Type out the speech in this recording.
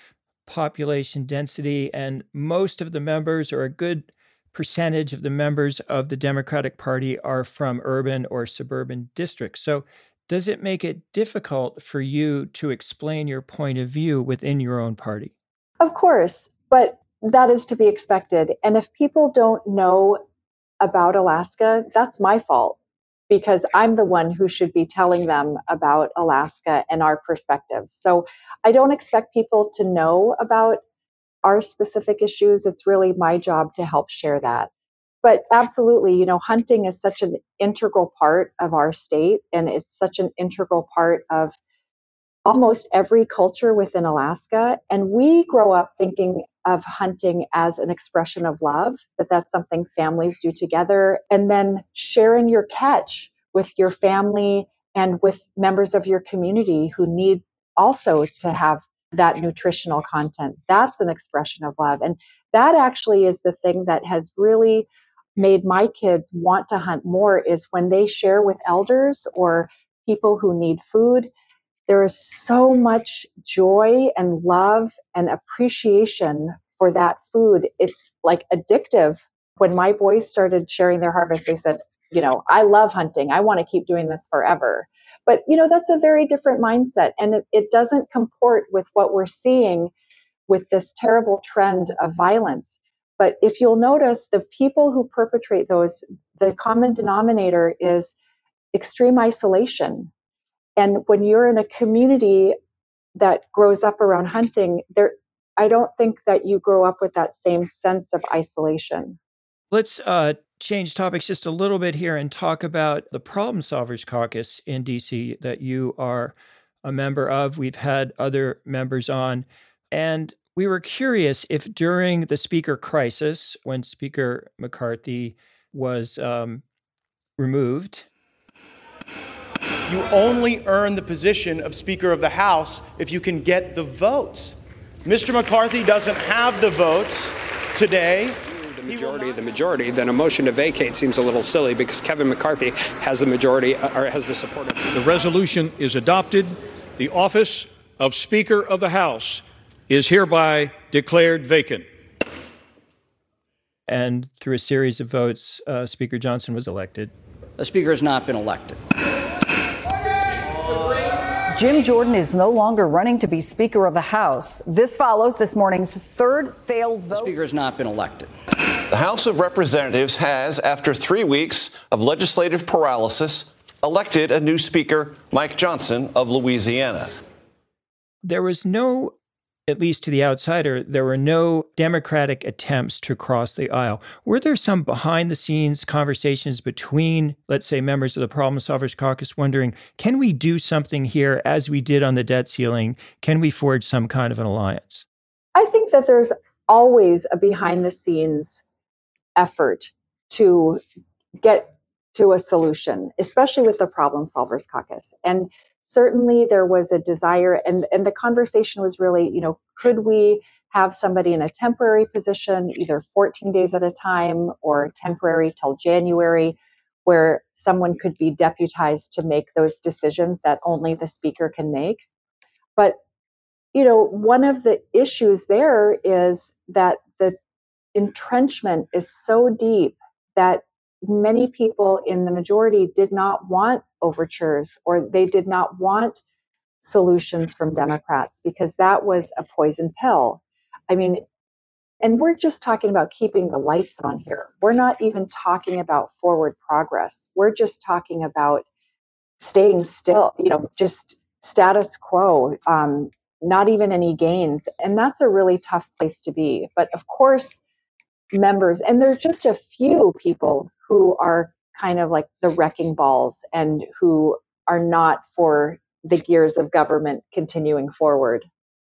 population density and most of the members or a good percentage of the members of the democratic party are from urban or suburban districts. So does it make it difficult for you to explain your point of view within your own party? Of course but that is to be expected and if people don't know about Alaska, that's my fault because I'm the one who should be telling them about Alaska and our perspectives. So I don't expect people to know about our specific issues. It's really my job to help share that. But absolutely, you know, hunting is such an integral part of our state and it's such an integral part of almost every culture within Alaska. And we grow up thinking of hunting as an expression of love, that that's something families do together. And then sharing your catch with your family and with members of your community who need also to have that nutritional content. That's an expression of love. And that actually is the thing that has really made my kids want to hunt more is when they share with elders or people who need food there is so much joy and love and appreciation for that food. It's like addictive. When my boys started sharing their harvest, they said, you know, I love hunting. I want to keep doing this forever. But, you know, that's a very different mindset. And it, it doesn't comport with what we're seeing with this terrible trend of violence. But if you'll notice, the people who perpetrate those, the common denominator is extreme isolation and when you're in a community that grows up around hunting, there I don't think that you grow up with that same sense of isolation. Let's uh, change topics just a little bit here and talk about the Problem Solvers Caucus in DC that you are a member of. We've had other members on, and we were curious if during the speaker crisis, when Speaker McCarthy was um, removed you only earn the position of Speaker of the House if you can get the votes. Mr. McCarthy doesn't have the votes today. The majority, the majority, then a motion to vacate seems a little silly because Kevin McCarthy has the majority uh, or has the support of. The resolution is adopted. The office of Speaker of the House is hereby declared vacant. And through a series of votes, uh, Speaker Johnson was elected. The Speaker has not been elected. Jim Jordan is no longer running to be Speaker of the House. This follows this morning's third failed vote. The Speaker has not been elected. The House of Representatives has, after three weeks of legislative paralysis, elected a new Speaker, Mike Johnson of Louisiana. There was no at least to the outsider, there were no Democratic attempts to cross the aisle. Were there some behind the scenes conversations between, let's say, members of the Problem Solvers Caucus wondering, can we do something here as we did on the debt ceiling? Can we forge some kind of an alliance? I think that there's always a behind the scenes effort to get to a solution, especially with the Problem Solvers Caucus. And certainly there was a desire and and the conversation was really you know could we have somebody in a temporary position either 14 days at a time or temporary till January where someone could be deputized to make those decisions that only the speaker can make? But you know one of the issues there is that the entrenchment is so deep that many people in the majority did not want overtures or they did not want solutions from Democrats because that was a poison pill. I mean, and we're just talking about keeping the lights on here. We're not even talking about forward progress. We're just talking about staying still, you know, just status quo, um, not even any gains. And that's a really tough place to be. But of course, members, and there's just a few people who are kind of like the wrecking balls and who are not for the gears of government continuing forward.